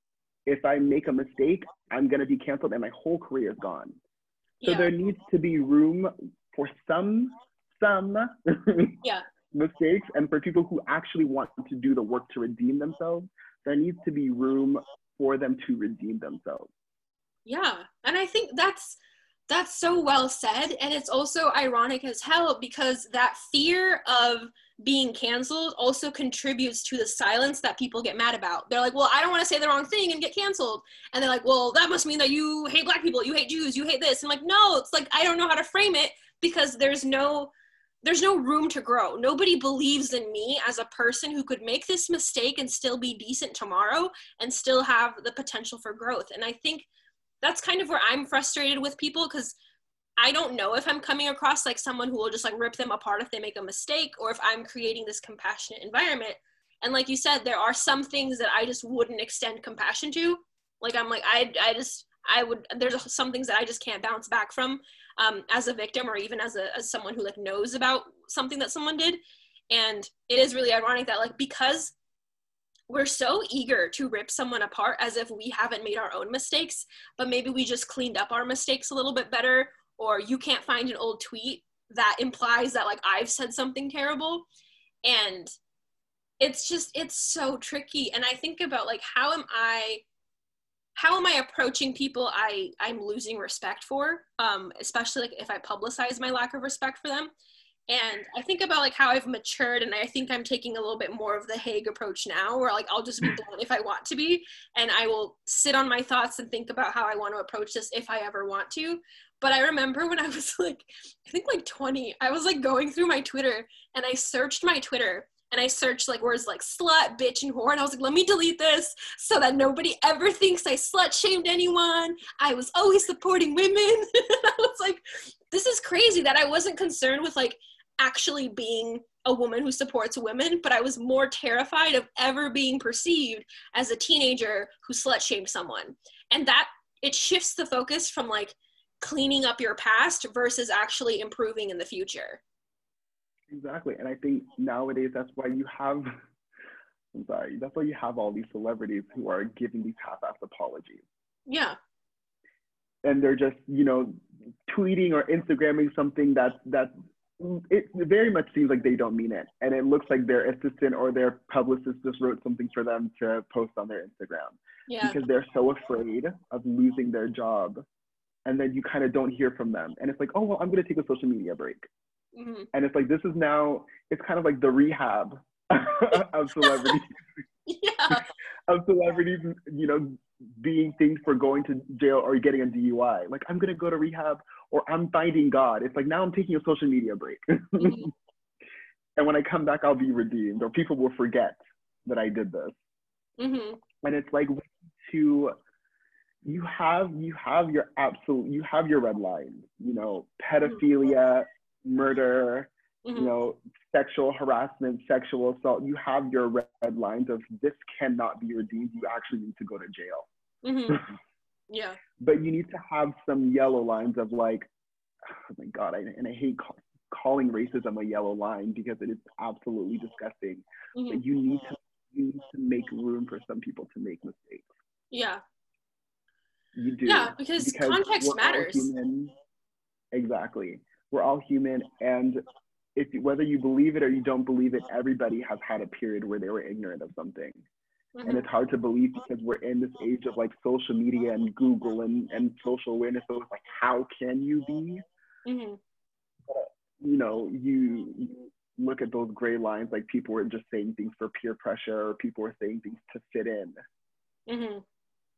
if I make a mistake, I'm gonna be canceled and my whole career is gone. So yeah. there needs to be room for some, some yeah mistakes and for people who actually want to do the work to redeem themselves, there needs to be room for them to redeem themselves. Yeah. And I think that's that's so well said and it's also ironic as hell because that fear of being canceled also contributes to the silence that people get mad about. They're like, "Well, I don't want to say the wrong thing and get canceled." And they're like, "Well, that must mean that you hate black people, you hate Jews, you hate this." And I'm like, "No, it's like I don't know how to frame it because there's no there's no room to grow. Nobody believes in me as a person who could make this mistake and still be decent tomorrow and still have the potential for growth. And I think that's kind of where I'm frustrated with people because I don't know if I'm coming across like someone who will just like rip them apart if they make a mistake or if I'm creating this compassionate environment. And like you said, there are some things that I just wouldn't extend compassion to. Like I'm like I I just I would there's some things that I just can't bounce back from um, as a victim or even as a as someone who like knows about something that someone did. And it is really ironic that like because we're so eager to rip someone apart as if we haven't made our own mistakes, but maybe we just cleaned up our mistakes a little bit better, or you can't find an old tweet that implies that like I've said something terrible. And it's just it's so tricky. And I think about like how am I how am I approaching people I I'm losing respect for, um, especially like if I publicize my lack of respect for them. And I think about like how I've matured, and I think I'm taking a little bit more of the Haig approach now, where like I'll just be hmm. blunt if I want to be, and I will sit on my thoughts and think about how I want to approach this if I ever want to. But I remember when I was like, I think like 20, I was like going through my Twitter, and I searched my Twitter, and I searched like words like slut, bitch, and whore. And I was like, let me delete this so that nobody ever thinks I slut shamed anyone. I was always supporting women. I was like, this is crazy that I wasn't concerned with like actually being a woman who supports women, but I was more terrified of ever being perceived as a teenager who slut shamed someone. And that it shifts the focus from like cleaning up your past versus actually improving in the future. Exactly. And I think nowadays that's why you have, I'm sorry, that's why you have all these celebrities who are giving these half ass apologies. Yeah. And they're just, you know, tweeting or Instagramming something that's, that's, it very much seems like they don't mean it. And it looks like their assistant or their publicist just wrote something for them to post on their Instagram. Yeah. Because they're so afraid of losing their job. And then you kind of don't hear from them. And it's like, oh, well, I'm going to take a social media break. Mm-hmm. And it's like this is now it's kind of like the rehab of celebrities. yeah. of celebrities, you know, being things for going to jail or getting a DUI. Like I'm gonna go to rehab or I'm finding God. It's like now I'm taking a social media break. Mm-hmm. and when I come back, I'll be redeemed, or people will forget that I did this. Mm-hmm. And it's like to you have you have your absolute you have your red lines. You know, pedophilia, murder, mm-hmm. you know, sexual harassment, sexual assault, you have your red lines of this cannot be redeemed. You actually need to go to jail. Mm-hmm. yeah. But you need to have some yellow lines of like, oh my God, I, and I hate call, calling racism a yellow line because it is absolutely disgusting. Mm-hmm. But you need to you need to make room for some people to make mistakes. Yeah. You do. Yeah, because, because context matters. Exactly we're all human and if whether you believe it or you don't believe it everybody has had a period where they were ignorant of something mm-hmm. and it's hard to believe because we're in this age of like social media and google and, and social awareness so it's like how can you be mm-hmm. but, you know you, you look at those gray lines like people were just saying things for peer pressure or people were saying things to fit in mm-hmm.